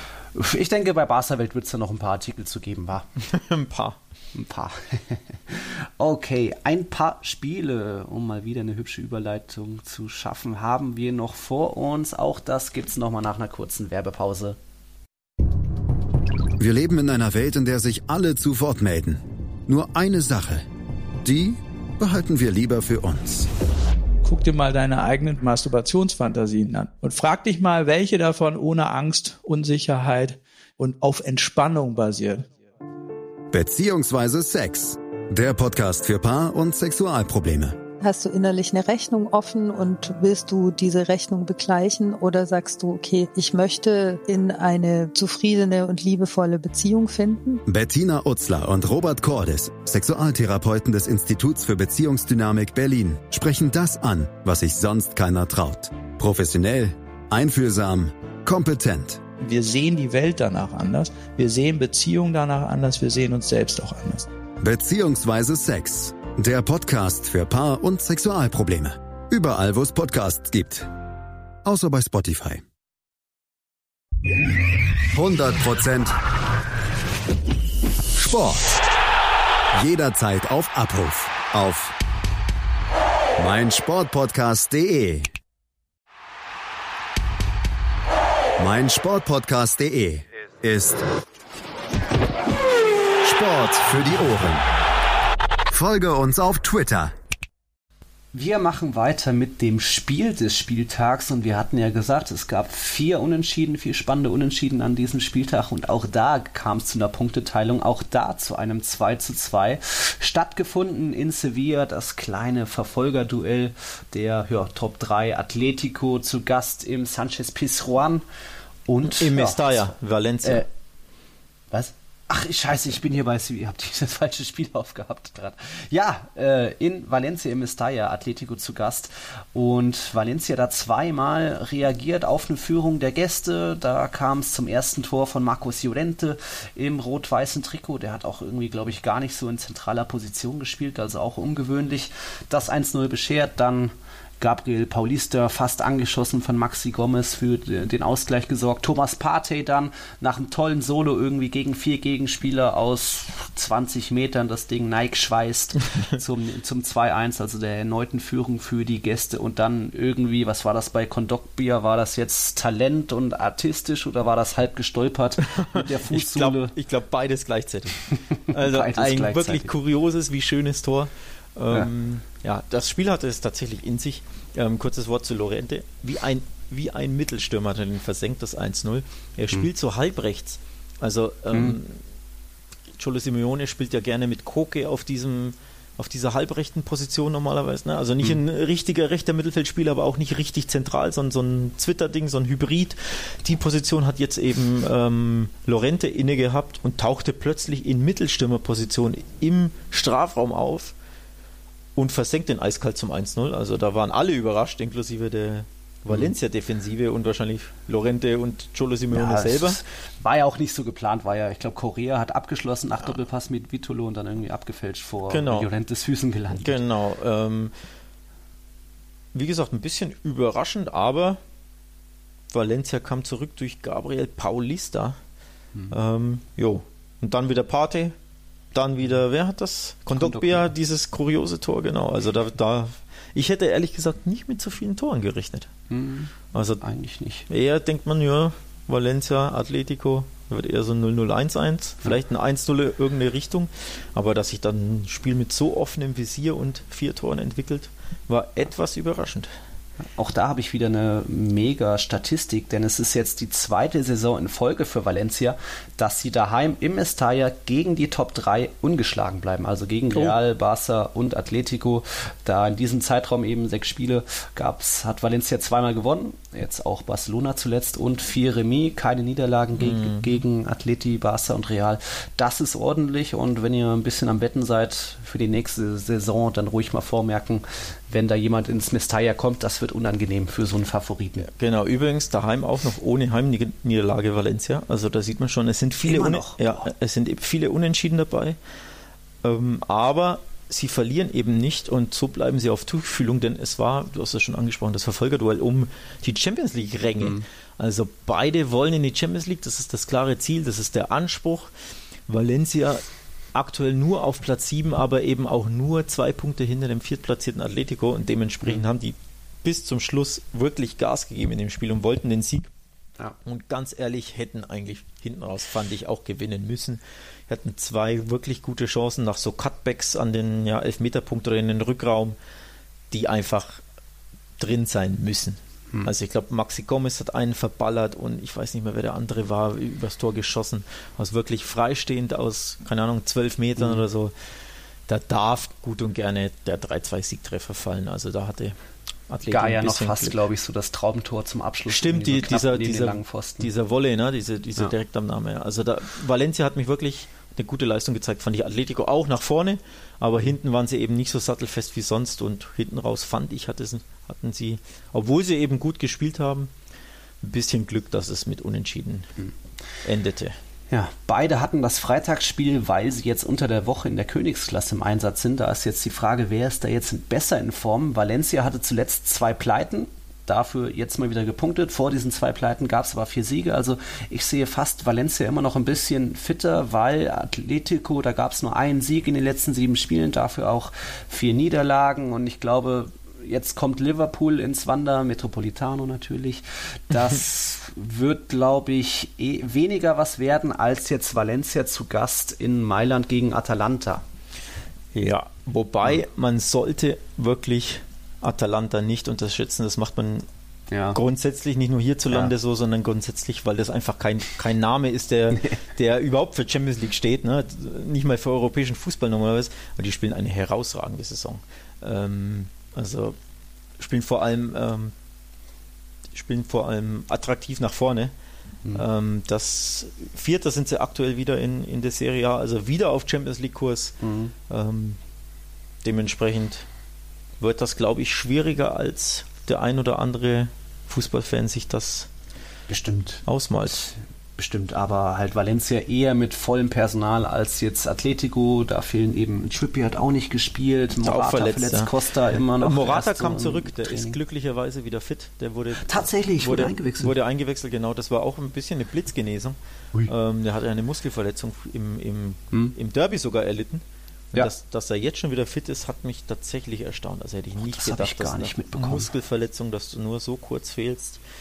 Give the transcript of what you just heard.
Ich denke, bei Barca Welt wird es da noch ein paar Artikel zu geben, war. ein paar. Ein paar. okay, ein paar Spiele, um mal wieder eine hübsche Überleitung zu schaffen, haben wir noch vor uns. Auch das gibt es nochmal nach einer kurzen Werbepause. Wir leben in einer Welt, in der sich alle zu Wort melden. Nur eine Sache. Die behalten wir lieber für uns. Guck dir mal deine eigenen Masturbationsfantasien an und frag dich mal, welche davon ohne Angst, Unsicherheit und auf Entspannung basiert. Beziehungsweise Sex. Der Podcast für Paar- und Sexualprobleme. Hast du innerlich eine Rechnung offen und willst du diese Rechnung begleichen oder sagst du, okay, ich möchte in eine zufriedene und liebevolle Beziehung finden? Bettina Utzler und Robert Cordes, Sexualtherapeuten des Instituts für Beziehungsdynamik Berlin, sprechen das an, was sich sonst keiner traut. Professionell, einfühlsam, kompetent. Wir sehen die Welt danach anders, wir sehen Beziehungen danach anders, wir sehen uns selbst auch anders. Beziehungsweise Sex. Der Podcast für Paar- und Sexualprobleme. Überall, wo es Podcasts gibt. Außer bei Spotify. 100% Sport. Jederzeit auf Abruf. Auf meinsportpodcast.de. Meinsportpodcast.de ist Sport für die Ohren. Folge uns auf Twitter. Wir machen weiter mit dem Spiel des Spieltags und wir hatten ja gesagt, es gab vier Unentschieden, vier spannende Unentschieden an diesem Spieltag und auch da kam es zu einer Punkteteilung, auch da zu einem 2 zu 2 stattgefunden in Sevilla, das kleine Verfolgerduell der ja, Top 3 Atletico zu Gast im Sanchez Pizjuan und im Mestalla, ja, Valencia. Äh? Ach, scheiße, ich bin hier bei CV. Habt ihr das falsche Spiel aufgehabt gerade? Ja, äh, in Valencia im Mestalla, Atletico zu Gast. Und Valencia da zweimal reagiert auf eine Führung der Gäste. Da kam es zum ersten Tor von Marcos Llorente im rot-weißen Trikot. Der hat auch irgendwie, glaube ich, gar nicht so in zentraler Position gespielt, also auch ungewöhnlich. Das 1-0 beschert, dann Gabriel Paulista fast angeschossen von Maxi Gomez für den Ausgleich gesorgt. Thomas Partey dann nach einem tollen Solo irgendwie gegen vier Gegenspieler aus 20 Metern das Ding Nike schweißt zum, zum 2-1, also der erneuten Führung für die Gäste. Und dann irgendwie, was war das bei Kondokbia? War das jetzt Talent und artistisch oder war das halb gestolpert mit der Fußsohle? ich glaube glaub beides gleichzeitig. Also beides ein gleichzeitig. wirklich kurioses wie schönes Tor. Ähm, ja. ja. das Spiel hatte es tatsächlich in sich. Ähm, kurzes Wort zu Lorente. Wie ein, wie ein Mittelstürmer hat er den versenkt, das 1-0. Er hm. spielt so halbrechts. Also, ähm, mhm. Cholo Simeone spielt ja gerne mit Koke auf diesem auf dieser halbrechten Position normalerweise. Ne? Also nicht mhm. ein richtiger rechter Mittelfeldspieler, aber auch nicht richtig zentral, sondern so ein Twitter-Ding, so ein Hybrid. Die Position hat jetzt eben ähm, Lorente inne gehabt und tauchte plötzlich in Mittelstürmerposition im Strafraum auf und versenkt den eiskalt zum 1-0. Also da waren alle überrascht, inklusive der Valencia-Defensive und wahrscheinlich Lorente und Cholo Simeone ja, selber. War ja auch nicht so geplant, war ja, ich glaube, Korea hat abgeschlossen nach ja. Doppelpass mit Vitolo und dann irgendwie abgefälscht vor genau. Llorentes Füßen gelandet. Genau. Ähm, wie gesagt, ein bisschen überraschend, aber Valencia kam zurück durch Gabriel Paulista. Mhm. Ähm, jo. Und dann wieder Pate, dann wieder, wer hat das? Kondogbia, dieses kuriose Tor, genau. Also da, da, ich hätte ehrlich gesagt nicht mit so vielen Toren gerechnet. Hm, also eigentlich nicht. Eher denkt man, ja, Valencia, Atletico, wird eher so 0-0-1-1, vielleicht ein 1-0 irgendeine Richtung. Aber dass sich dann ein Spiel mit so offenem Visier und vier Toren entwickelt, war etwas überraschend. Auch da habe ich wieder eine mega Statistik, denn es ist jetzt die zweite Saison in Folge für Valencia, dass sie daheim im Mestalla gegen die Top 3 ungeschlagen bleiben. Also gegen oh. Real, Barça und Atletico. Da in diesem Zeitraum eben sechs Spiele gab's, hat Valencia zweimal gewonnen jetzt auch Barcelona zuletzt und vier Remis, keine Niederlagen gegen, Mhm. gegen Atleti, Barca und Real. Das ist ordentlich und wenn ihr ein bisschen am Betten seid für die nächste Saison, dann ruhig mal vormerken, wenn da jemand ins Mestalla kommt, das wird unangenehm für so einen Favoriten. Genau, übrigens daheim auch noch ohne Heimniederlage Valencia. Also da sieht man schon, es sind viele, Immer noch. Ja, es sind eben viele Unentschieden dabei. Ähm, aber sie verlieren eben nicht und so bleiben sie auf Tuchfühlung, denn es war, du hast es schon angesprochen, das Verfolgerduell um die Champions League-Ränge. Also beide wollen in die Champions League, das ist das klare Ziel, das ist der Anspruch. Valencia aktuell nur auf Platz 7, aber eben auch nur zwei Punkte hinter dem viertplatzierten Atletico und dementsprechend haben die bis zum Schluss wirklich Gas gegeben in dem Spiel und wollten den Sieg. Ja. Und ganz ehrlich, hätten eigentlich hinten raus, fand ich, auch gewinnen müssen. Hatten zwei wirklich gute Chancen nach so Cutbacks an den ja, Elfmeterpunkt oder in den Rückraum, die einfach drin sein müssen. Also ich glaube, Maxi Gomez hat einen verballert und ich weiß nicht mehr, wer der andere war, übers Tor geschossen, aus wirklich freistehend aus, keine Ahnung, zwölf Metern oder so. Da darf gut und gerne der 3-2-Siegtreffer fallen. Also da hatte Atleti Gaia noch fast, glaube ich, so das Traumtor zum Abschluss. Stimmt, die, dieser, dieser, dieser Volley, ne? diese, diese Ja. Direktabnahme. ja. Also da, Valencia hat mich wirklich eine gute Leistung gezeigt, fand ich Atletico auch nach vorne, aber hinten waren sie eben nicht so sattelfest wie sonst und hinten raus fand ich, hatte, es- hatten sie, obwohl sie eben gut gespielt haben, ein bisschen Glück, dass es mit Unentschieden Hm. endete. Ja, beide hatten das Freitagsspiel, weil sie jetzt unter der Woche in der Königsklasse im Einsatz sind. Da ist jetzt die Frage, wer ist da jetzt besser in Form? Valencia hatte zuletzt zwei Pleiten, dafür jetzt mal wieder gepunktet. Vor diesen zwei Pleiten gab es aber vier Siege. Also ich sehe fast Valencia immer noch ein bisschen fitter, weil Atletico, da gab es nur einen Sieg in den letzten sieben Spielen, dafür auch vier Niederlagen. Und ich glaube, jetzt kommt Liverpool ins Wander, Metropolitano natürlich. Das wird, glaube ich, eh weniger was werden als jetzt Valencia zu Gast in Mailand gegen Atalanta. Ja, wobei man sollte wirklich Atalanta nicht unterschätzen. Das macht man Ja. grundsätzlich nicht nur hierzulande Ja. so, sondern grundsätzlich, weil das einfach kein, kein Name ist, der, der überhaupt für Champions League steht, ne? nicht mal für europäischen Fußball normalerweise, aber die spielen eine herausragende Saison. Ähm, also spielen vor allem ähm, spielen vor allem attraktiv nach vorne. Ähm, das Vierter sind sie aktuell wieder in, in der Serie A, also wieder auf Champions League Kurs. Mhm. Ähm, dementsprechend wird das, glaube ich, schwieriger als der ein oder andere Fußballfan sich das Bestimmt. ausmalt. Bestimmt, aber halt Valencia eher mit vollem Personal als jetzt Atletico. Da fehlen eben, Trippier hat auch nicht gespielt, Ist auch Morata verletzt, verletzt, ja. Costa immer noch. Morata kam zurück, der ist Training. glücklicherweise wieder fit. Der wurde Tatsächlich, wurde eingewechselt. Wurde eingewechselt, genau. Das war auch ein bisschen eine Blitzgenesung. Ähm, der hatte eine Muskelverletzung im, im, Hm. im Derby sogar erlitten. Ja. Dass, dass er jetzt schon wieder fit ist, hat mich tatsächlich erstaunt. Also hätte ich nicht das gedacht, ich gar dass nicht eine mitbekommen. Muskelverletzung, dass du nur so kurz fehlst.